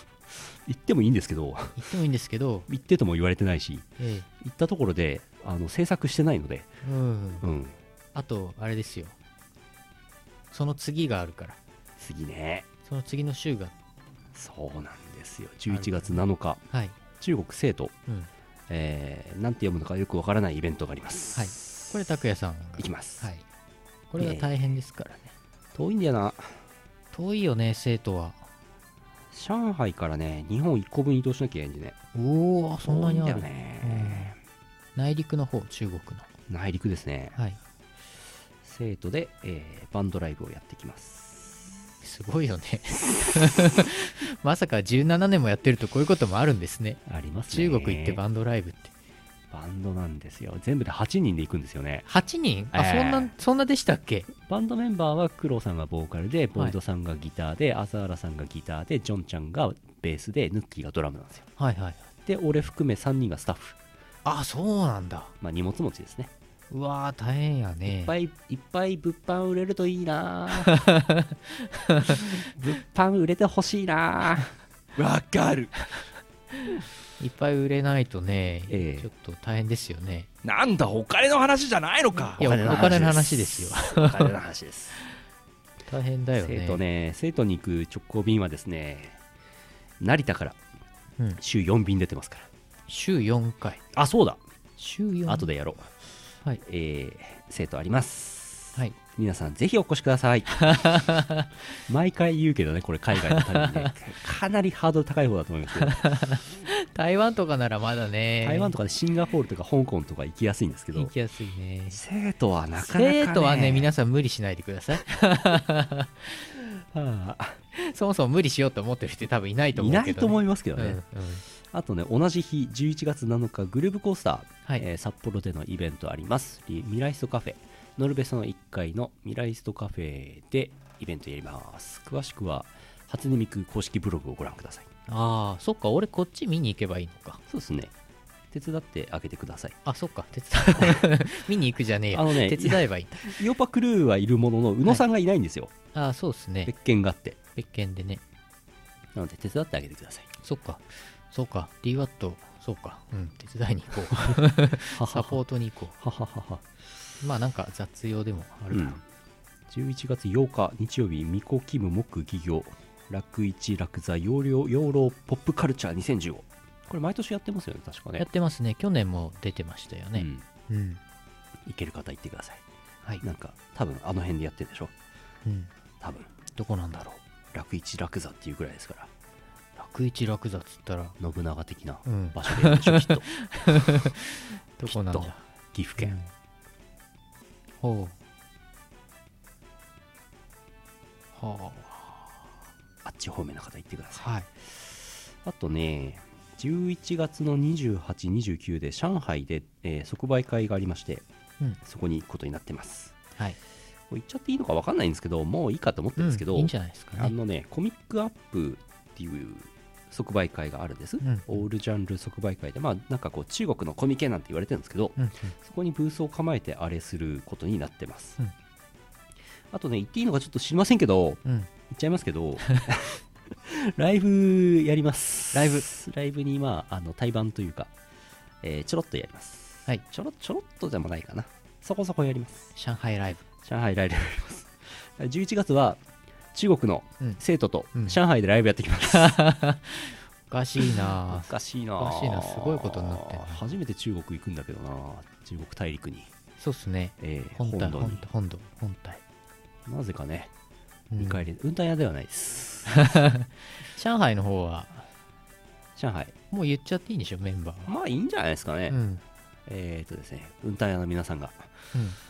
行ってもいいんですけど言ってもいいんですけど、行ってとも言われてないしえ行ったところであの制作してないので、え、うんう、ん、あとあれですよその次があるから次ねその次の週がそうなんですよ11月7日はい、中国成都、うん、えー、なんて読むのかよくわからないイベントがありますはいこれ拓哉さんがいきます、はいこれが大変ですからね遠いんだよな遠いよね生徒は上海からね日本1個分移動しなきゃいけないんでねおおそんなにあ遠いるんだよね、内陸の方中国の内陸ですねはい生徒で、えーバンドライブをやってきますすごいよね まさか17年もやってるとこういうこともあるんですねありますね中国行ってバンドライブってバンドなんですよ全部で8人で行くんですよね8人あ、ええそんなそんなでしたっけバンドメンバーは黒さんがボーカルでボイドさんがギターで、朝原さんがギターでジョンちゃんがベースでヌッキーがドラムなんですよはいはいで俺含め3人がスタッフあそうなんだまあ荷物持ちですね、うわー大変やいねっぱいいっぱい物販売れるといいな ぁ物販売れてほしいなぁ わかるいっぱい売れないとね、ええちょっと大変ですよねなんだお金の話じゃないのかいやお金の話ですよ お金の話です大変だよね生徒ね生徒に行く直行便はですね成田からうん週4便出てますから週4回あそうだ週4後でやろうはいえー生徒あります はい皆さんぜひお越しくださ い毎回言うけどねこれ海外の旅 ねかなりハードル高い方だと思いますけど台湾とかならまだね台湾とかでシンガポールとか香港とか行きやすいんですけ行どきやすいね生徒はなかなか、ね、生徒はね皆さん無理しないでください はあそもそも無理しようと思ってる人多分いないとい思うけどなね、いと思いますけどね、うんうんあとね同じ日11月7日グルーブコースター、はい、えー札幌でのイベントありますリミライストカフェノルベソの1階のミライストカフェでイベントやります詳しくは初音ミク公式ブログをご覧くださいああそっか俺こっち見に行けばいいのかそうですね手伝ってあげてくださいあそっか手 伝う見に行くじゃねえよあのね手伝えばいいんだイオパクルーはいるものの宇野さんがいないんですよ、ああそうですね別件があって別件でねなので手伝ってあげてくださいそっかそうか DWAT そうかうん手伝いに行こ うサポートに行こははははうまあなんか雑用でもあるだろう、 11月8日日曜日巫女キム木企業楽市楽座養老養老ポップカルチャー2015これ毎年やってますよね確かねやってますね去年も出てましたようねんうん、行ける方行ってくださいはい、なんか多分あの辺でやってるでしょうん、多分どこなんだろう楽市楽座っていうぐらいですから楽市楽座っつったら信長的なうん場所でやるでしょ、 きっとどこなんだきっと岐阜県、うんほうはあっち方面の方行ってくださいあはいあとね11月の28、29で上海で、えー即売会がありまして、うんそこに行くことになってますはい、これ言っちゃっていいのか分かんないんですけどもういいかと思ってるんですけど、うんいいんじゃないですかあねのねコミックアップっていう即売会があるんです、うんオールジャンル即売会でまあなんかこう中国のコミケなんて言われてるんですけど、うんうんそこにブースを構えてあれすることになってます、うんあとね言っていいのかちょっと知りませんけど言うんっちゃいますけ どライブやりますライブライブにまああの対バンというか、えーちょろっとやりますはいちょろちょろっとでもないかなそこそこやります上海ライブ上海ライブやります11月は中国の生徒とうんうん上海でライブやってきます、おかしいなおかしいなぁおかしいなすごいことになってんね初めて中国行くんだけどな中国大陸に、そうっすねえー本体本土本に体本土本体、なぜかねうん見返り、運転屋ではないです 上海の方は上海もう言っちゃっていいんでしょメンバーはまあいいんじゃないですかね、うんえー、っとですね運転屋の皆さんがうん